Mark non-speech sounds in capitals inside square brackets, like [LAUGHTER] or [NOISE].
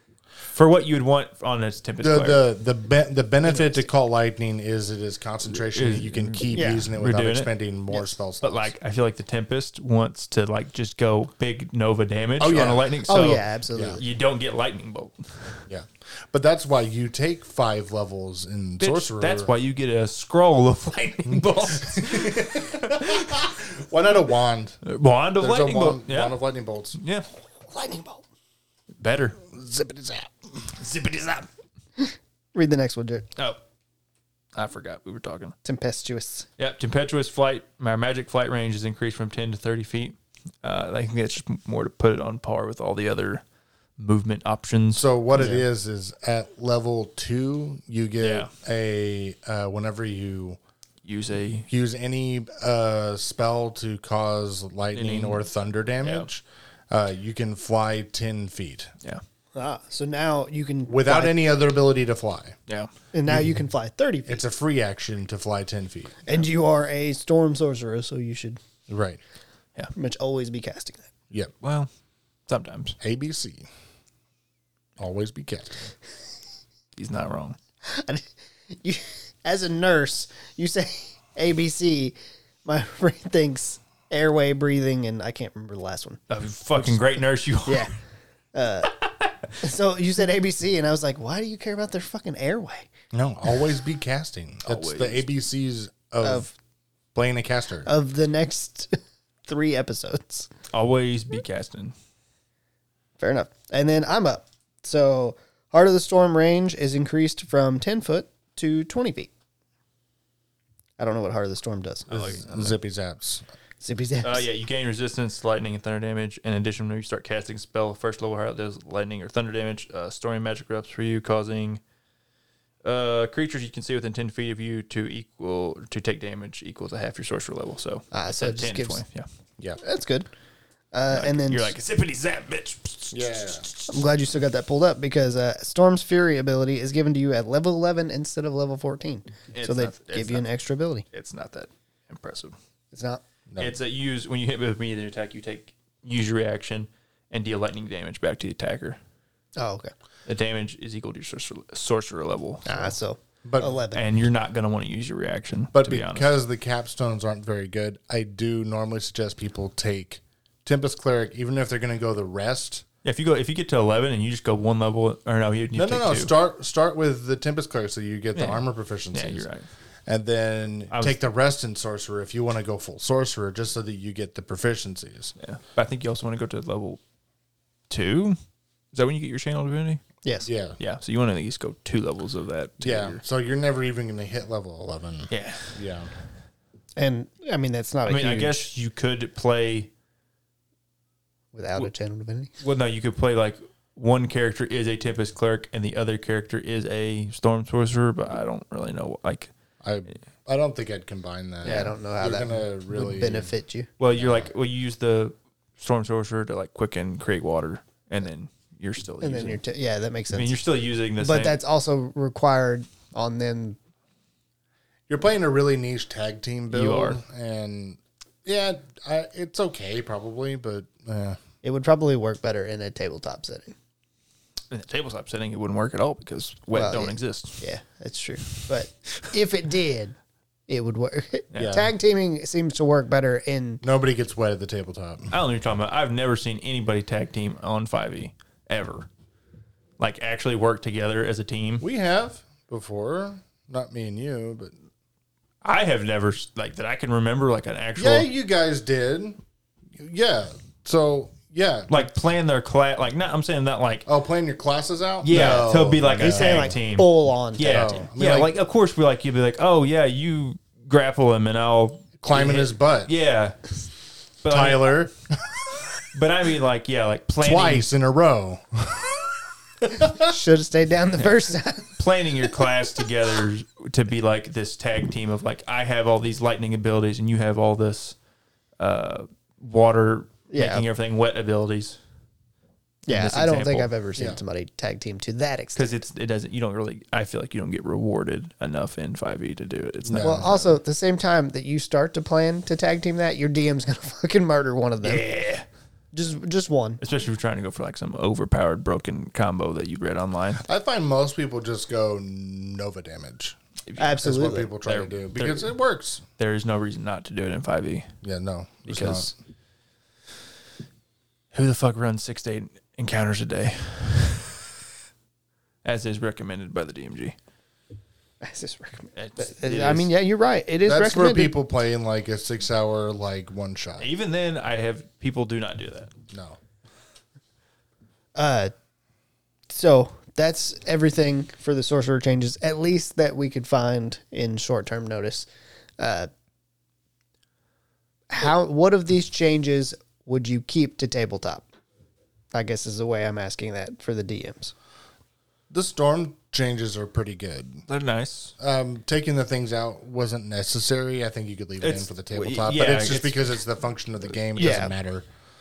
for what you would want on a tempest. the player. the the, be- the benefit to call lightning is it is concentration. you can keep Yeah. using it We're without doing Mm-hmm. it. expending more spell slots. But like, I feel like the tempest wants to like just go big nova damage Oh, yeah. on a lightning. Oh So yeah, absolutely. You don't get lightning bolt. yeah, but that's why you take five levels in Bitch, sorcerer. That's why you get a scroll of [LAUGHS] [LAUGHS] lightning bolts. Why not a wand? wand of There's a lightning wand, bolt. Yeah. wand of lightning bolts. yeah. Lightning bolt. Better. Zip it zap. Zippity zap. Read the next one, Jared. Oh. I forgot we were talking. Tempestuous. Yep. Tempestuous flight. My magic flight range is increased from 10 to 30 feet. Uh, I think that's just more to put it on par with all the other movement options. So what it is is at level two, you get Yeah. a uh, whenever you Use a. use any uh, spell to cause lightning or thunder damage, uh, you can fly ten feet Yeah. Ah, so now you can without fly, any other ability to fly. Yeah. and [LAUGHS] now you can fly thirty feet, It's a free action to fly ten feet. and you are a storm sorcerer, so you should Right. pretty much always be casting that. [LAUGHS] Yep. Well, sometimes. ABC. Always be captain. He's not wrong. And you, as a nurse, you say [LAUGHS] ABC. My [LAUGHS] brain thinks airway breathing, and I can't remember the last one. A fucking great nurse you are. Yeah. [LAUGHS] Uh, so you said ABC, and I was like, why do you care about their fucking airway? No, always be casting. That's the ABCs of, playing a caster. Of the next [LAUGHS] three episodes. [LAUGHS] Always be casting. Fair enough. And then I'm up. So Heart of the Storm range is increased from 10 foot to 20 feet. I don't know what Heart of the Storm does. Zippy zaps. Zippy zaps. Uh, yeah, you gain resistance to lightning and thunder damage. In addition, when you start casting a spell, first level higher does lightning or thunder damage. Uh, storming magic erupts for you, causing uh, creatures you can see within ten feet of you to equal to take damage equal to half your sorcerer level. So Ah, so instead it just of gives- yeah. Yeah. That's good. Uh, and then You're like zippity zap, bitch. Yeah. I'm glad you still got that pulled up because uh, Storm's Fury ability is given to you at level 11 instead of level 14. It's so they not- it's give you an extra ability. It's not that impressive. It's not. It's a use when you hit with me the attack, you take use your reaction and deal lightning damage back to the attacker. Oh, okay. The damage is equal to your sorcerer, sorcerer level. Ah, so But 11. and you're not going to want to use your reaction. But to be honest. because the capstones aren't very good, I do normally suggest people take Tempest Cleric, even if they're going to go the rest. Yeah, if you go if you get to eleven and you just go one level or no, you, you No, take no, no. two. Start start with the Tempest Cleric, so you get the Yeah. armor proficiencies. yeah, you're right. And then was- take the rest in Sorcerer if you want to go full Sorcerer, just so that you get the proficiencies. Yeah, but I think you also want to go to level two. Is that when you get your channel divinity? Yes. Yeah, yeah. Yeah, so you want to at least go two levels of that. to get your- So you're never even going to hit level eleven. yeah. Yeah, And I mean, that's not. I a mean, I huge- guess you could play. without a channel divinity. Well, no, you could play like one character is a Tempest cleric and the other character is a Storm sorcerer, but I don't really know. Like, I I don't think I'd combine that. Yeah, I don't know how They're that gonna really Would benefit you. well, you're like, well, you use the Storm sorcerer to like quicken, create water, and then you're still And using. then you're t- yeah, that makes I sense. mean, you're still using this, but that's also required on them. You're playing a really niche tag team build. are. and yeah, I, it's okay probably, but uh, It would probably work better in a tabletop setting. in the tabletop setting, it wouldn't work at all because wet Well, don't yeah. exist. Yeah, that's true. But if it did, it would work. [LAUGHS] Yeah. Tag teaming seems to work better in nobody gets wet at the tabletop. I don't know what you're talking about. I've never seen anybody tag team on 5e ever. Like actually work together as a team. We have before, not me and you, but I have never s- like that I can remember like an actual yeah, you guys did. Yeah, so yeah, like plan their class. Like not, I'm saying that like oh, playing your classes out. yeah, to be like a He's saying tag like team. full on. yeah, team. I mean, yeah. like- Like, of course we like you'd be like oh yeah you grapple him and I'll climbing his butt. yeah. But I, mean, Tyler but I mean like yeah like planning twice in a row. Should have stayed down the first time. planning your class together to be like this tag team of like I have all these lightning abilities and you have all this uh, water Yeah. making everything wet abilities yeah, [LAUGHS] this I don't think example. I've ever seen Yeah. somebody tag team to that extent. because it's it doesn't you don't really I feel like you don't get rewarded enough in five e to do it. It's not Well, also at the same time that you start to plan to tag team that, your DM's gonna [LAUGHS] fucking murder one of them. yeah. Just just one. especially if you're trying to go for like some overpowered broken combo that you read online. I find most people just go Nova damage. That's what Absolutely. [LAUGHS] people try to They're- do because it works. There is no reason not to do it in five e Yeah, no, it's because who the fuck runs six to eight encounters a day? [LAUGHS] As is recommended by the DMG. That's just recommended. It's- I uh, it is. mean, yeah, you're right. It is not. that's where recommended. people play in like a six-hour like one shot. Even then, I have people do not do that. No, Uh, so that's everything for the sorcerer changes, at least that we could find in short term notice. Uh, how what of these changes would you keep to tabletop? I guess is the way I'm asking that for the DMs. the storm changes are pretty good. They're nice. Um, taking the things out wasn't necessary. I think you could leave it It's- in for the tabletop, yeah, but it's just it's- because it's the function of the game. It Yeah. doesn't matter.